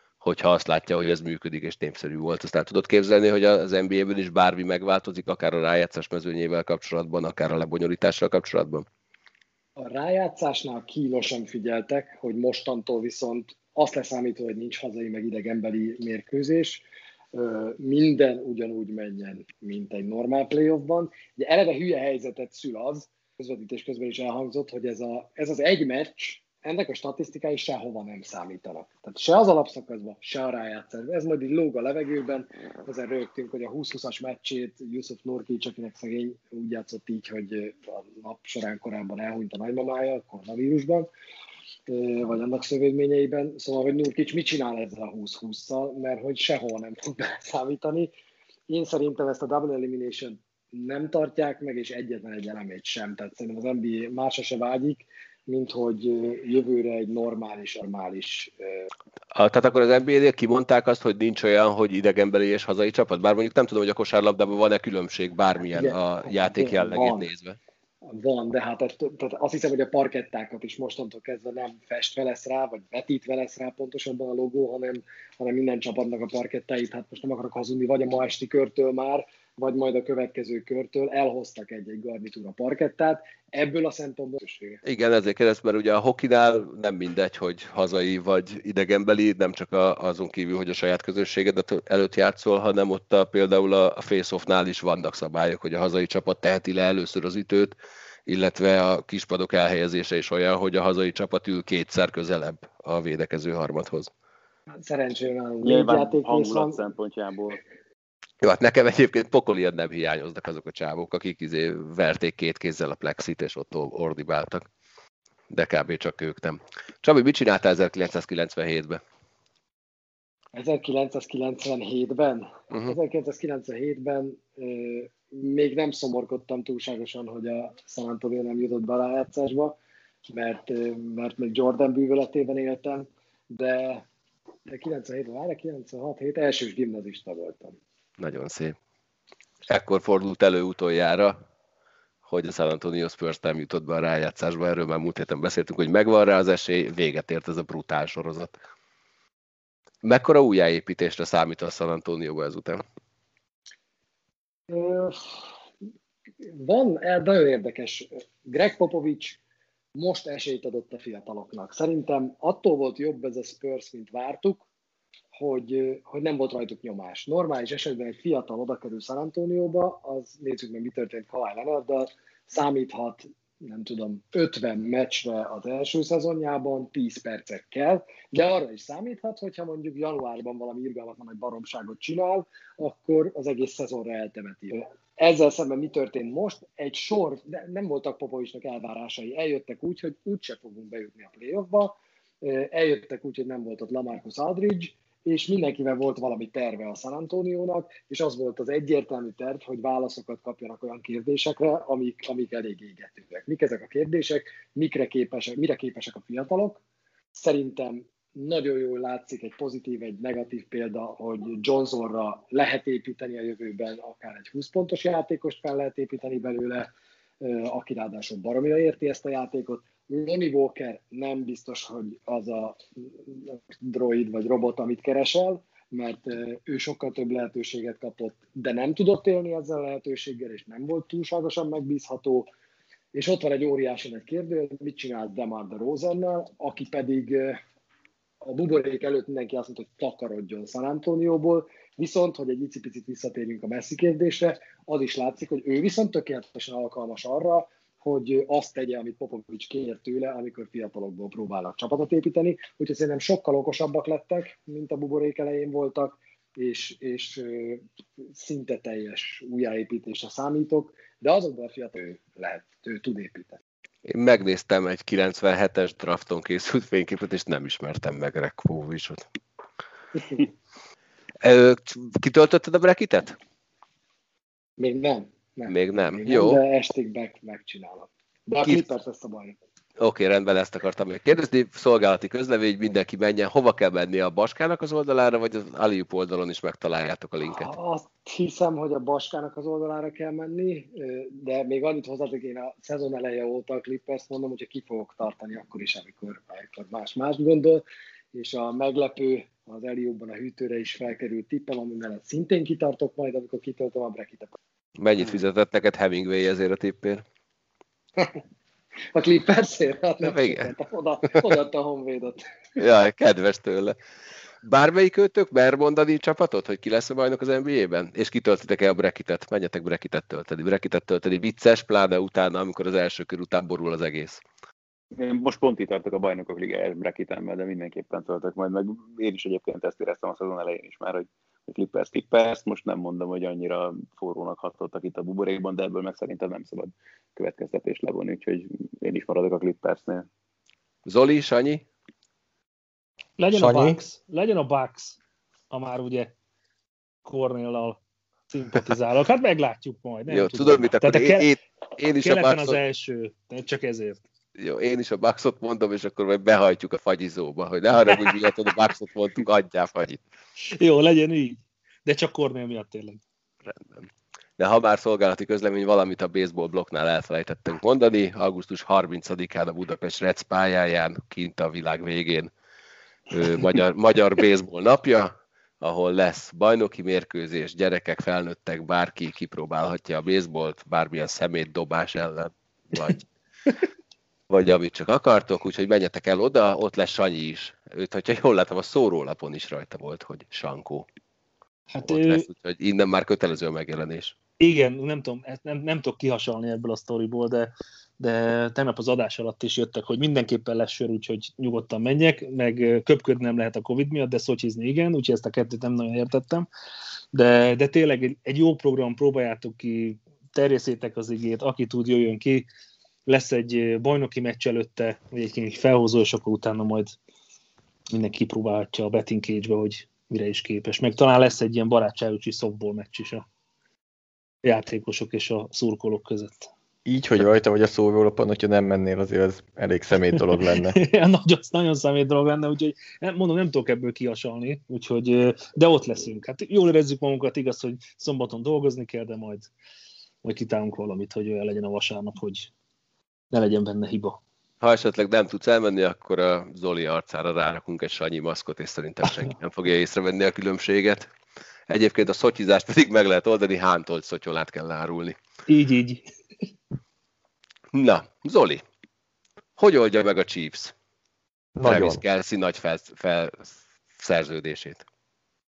hogyha azt látja, hogy ez működik és népszerű volt. Aztán tudod képzelni, hogy az NBA-ben is bármi megváltozik, akár a rájátszás mezőnyével kapcsolatban, akár a lebonyolítással kapcsolatban? A rájátszásnál kínosan figyeltek, hogy mostantól viszont azt leszámítva, hogy nincs hazai meg idegenbeli mérkőzés, minden ugyanúgy menjen, mint egy normál playoffban. Ugye eleve hülye helyzetet szül az, közvetítés közben is elhangzott, hogy ez, a, ez az egy meccs, ennek a statisztikái sehova nem számítanak. Tehát se az alapszakaszban, se a rájátszásban. Ez majd így lóg a levegőben, ezen rögtünk, hogy a 20-20-as meccsét Yusuf Nurkic, akinek szegény úgy játszott így, hogy a nap során korábban elhunyt a nagymamája a koronavírusban, vagy annak szövődményeiben. Szóval, hogy Nurkic mit csinál ezzel a 20-20-szal, mert hogy sehol nem tud számítani. Én szerintem ezt a double elimination nem tartják meg, és egyetlen egy elemét sem. Tehát szerintem az NBA másra se vágyik, mint hogy jövőre egy normális, normális... A, tehát akkor az NBA-nél kimondták azt, hogy nincs olyan, hogy idegenbeli és hazai csapat? Bár mondjuk nem tudom, hogy a kosárlabdában van-e különbség bármilyen Igen, a játék jellegét van. nézve. Van, de hát tehát azt hiszem, hogy a parkettákat is mostantól kezdve nem festve lesz rá, vagy vetítve lesz rá pontosabban a logó, hanem, hanem minden csapatnak a parkettáit, hát most nem akarok hazudni, vagy a ma esti körtől már, vagy majd a következő körtől elhoztak egy-egy garnitúra parkettát, ebből a szempontból Igen, ezért kérdez, mert ugye a hokinál nem mindegy, hogy hazai vagy idegenbeli, nem csak a, azon kívül, hogy a saját közösségedet előtt játszol, hanem ott a, például a face-offnál is vannak szabályok, hogy a hazai csapat teheti le először az ütőt, illetve a kispadok elhelyezése is olyan, hogy a hazai csapat ül kétszer közelebb a védekező harmadhoz. Szerencsére nálunk négy van. szempontjából. Jó, hát nekem egyébként pokolian nem hiányoznak azok a csávók, akik izé verték két kézzel a plexit, és ott ordibáltak. De kb. csak ők nem. Csabi, mit csináltál 1997-ben? 1997-ben? Uh-huh. 1997-ben még nem szomorkodtam túlságosan, hogy a San Antonio nem jutott be a rájátszásba, mert, mert még Jordan bűvöletében éltem, de, de 97-ben, várj, 96 hét elsős gimnazista voltam. Nagyon szép. Ekkor fordult elő utoljára, hogy a San Antonio Spurs nem jutott be a rájátszásba, erről már múlt héten beszéltünk, hogy megvan rá az esély, véget ért ez a brutál sorozat. Mekkora újjáépítésre számít a San Antonio ezután? Van, nagyon érdekes. Greg Popovics most esélyt adott a fiataloknak. Szerintem attól volt jobb ez a Spurs, mint vártuk, hogy, hogy nem volt rajtuk nyomás. Normális esetben egy fiatal oda kerül San Antonioba, az nézzük meg, mi történt Kawhi Leonard, számíthat nem tudom, 50 meccsre az első szezonjában, 10 percekkel, de arra is számíthat, hogyha mondjuk januárban valami irgalmatlan nagy baromságot csinál, akkor az egész szezonra eltemeti. Ezzel szemben mi történt most? Egy sor, de nem voltak Popovicsnak elvárásai, eljöttek úgy, hogy úgyse fogunk bejutni a playoffba, eljöttek úgy, hogy nem volt ott Lamarcus Aldridge, és mindenkivel volt valami terve a San Antonionak, és az volt az egyértelmű terv, hogy válaszokat kapjanak olyan kérdésekre, amik, amik elég égetőek. Mik ezek a kérdések, mikre képesek, mire képesek a fiatalok? Szerintem nagyon jól látszik egy pozitív, egy negatív példa, hogy Johnsonra lehet építeni a jövőben, akár egy 20 pontos játékost fel lehet építeni belőle, aki ráadásul baromira érti ezt a játékot. Lonnie Walker nem biztos, hogy az a droid vagy robot, amit keresel, mert ő sokkal több lehetőséget kapott, de nem tudott élni ezzel a lehetőséggel, és nem volt túlságosan megbízható. És ott van egy óriási nagy kérdő, mit csinált Demar de Rosennel, aki pedig a buborék előtt mindenki azt mondta, hogy takarodjon San Antonióból, viszont, hogy egy icipicit visszatérjünk a Messi kérdésre, az is látszik, hogy ő viszont tökéletesen alkalmas arra, hogy azt tegye, amit Popovics kér tőle, amikor fiatalokból próbálnak csapatot építeni. Úgyhogy szerintem sokkal okosabbak lettek, mint a buborék elején voltak, és, és szinte teljes újjáépítésre számítok, de azokban a fiatal ő lehet, ő tud építeni. Én megnéztem egy 97-es drafton készült fényképet, és nem ismertem meg Greg Popovicsot. Kitöltötted a brekitet? Még nem. Nem. Még nem. Még Jó. Nem, de estig meg, megcsinálom. De a Ki... Clippers lesz a baj. Oké, okay, rendben, ezt akartam még kérdezni. Szolgálati közlevény, mindenki menjen. Hova kell menni a Baskának az oldalára, vagy az Aliup oldalon is megtaláljátok a linket? Azt hiszem, hogy a Baskának az oldalára kell menni, de még annyit hozzátok, én a szezon eleje óta a Clippers mondom, hogyha ki fogok tartani akkor is, amikor, amikor más más gondol, és a meglepő az Elióban a hűtőre is felkerült tippem, mellett szintén kitartok majd, amikor kitöltöm a brekitet. Mennyit fizetett neked Hemingway ezért a tippért? A Clippersért? Hát nem igen. Oda, odaadta a Honvédot. Jaj, kedves tőle. Bármelyik őtök mer mondani csapatot, hogy ki lesz a bajnok az NBA-ben? És kitöltitek el a brekitet? Menjetek brekitet tölteni. Brekitet tölteni vicces, pláne utána, amikor az első kör után borul az egész. Én most pont itt tartok a bajnokok ligáját brekitemmel, de mindenképpen töltök majd, meg én is egyébként ezt éreztem a szezon elején is már, hogy Clippers, Clippers, most nem mondom, hogy annyira forrónak hatottak itt a buborékban, de ebből meg szerintem nem szabad következtetés levonni, úgyhogy én is maradok a Clippersnél. Zoli, Sanyi? Legyen Sanyi? a Bucks, legyen a Bucks, ha már ugye Cornéllal szimpatizálok. Hát meglátjuk majd. Nem Jó, tudom, tudom mit akkor én, én, én is a Bucksot... az első, csak ezért. Jó, én is a Bucksot mondom, és akkor majd behajtjuk a fagyizóba, hogy ne hogy miatt a Bucksot mondtuk, adjál fagyit. Jó, legyen így. De csak Kornél miatt tényleg. Rendben. De ha már szolgálati közlemény, valamit a baseball blokknál elfelejtettünk mondani, augusztus 30-án a Budapest Rec pályáján, kint a világ végén, magyar, magyar baseball napja, ahol lesz bajnoki mérkőzés, gyerekek, felnőttek, bárki kipróbálhatja a baseballt, bármilyen szemét dobás ellen, vagy vagy amit csak akartok, úgyhogy menjetek el oda, ott lesz Sanyi is. Őt, hogyha jól látom, a szórólapon is rajta volt, hogy Sankó. Hát ott ő... lesz, úgyhogy innen már kötelező a megjelenés. Igen, nem tudom, nem, nem tudok kihasalni ebből a sztoriból, de, de tegnap az adás alatt is jöttek, hogy mindenképpen lesz sör, úgyhogy nyugodtan menjek, meg köpködni nem lehet a Covid miatt, de szocsizni igen, úgyhogy ezt a kettőt nem nagyon értettem. De, de tényleg egy, egy jó program, próbáljátok ki, terjeszétek az igét, aki tud, jöjjön ki, lesz egy bajnoki meccs előtte, vagy egy felhozó, és akkor utána majd mindenki kipróbálhatja a betting cage hogy mire is képes. Meg talán lesz egy ilyen barátságos softball meccs is a játékosok és a szurkolók között. Így, hogy rajta vagy a szórólapon, hogyha nem mennél, azért az elég szemét dolog lenne. nagyon, nagyon szemét dolog lenne, úgyhogy nem, mondom, nem tudok ebből kiasalni, úgyhogy, de ott leszünk. Hát jól érezzük magunkat, igaz, hogy szombaton dolgozni kell, de majd, majd kitálunk valamit, hogy olyan legyen a vasárnap, hogy ne legyen benne hiba. Ha esetleg nem tudsz elmenni, akkor a Zoli arcára rárakunk egy sanyi maszkot, és szerintem senki nem fogja észrevenni a különbséget. Egyébként a szotyizást pedig meg lehet oldani, hántolt szotyolát kell árulni. Így, így. Na, Zoli, hogy oldja meg a Chiefs Nagyon. Travis Kelsey nagy fel, fel, szerződését?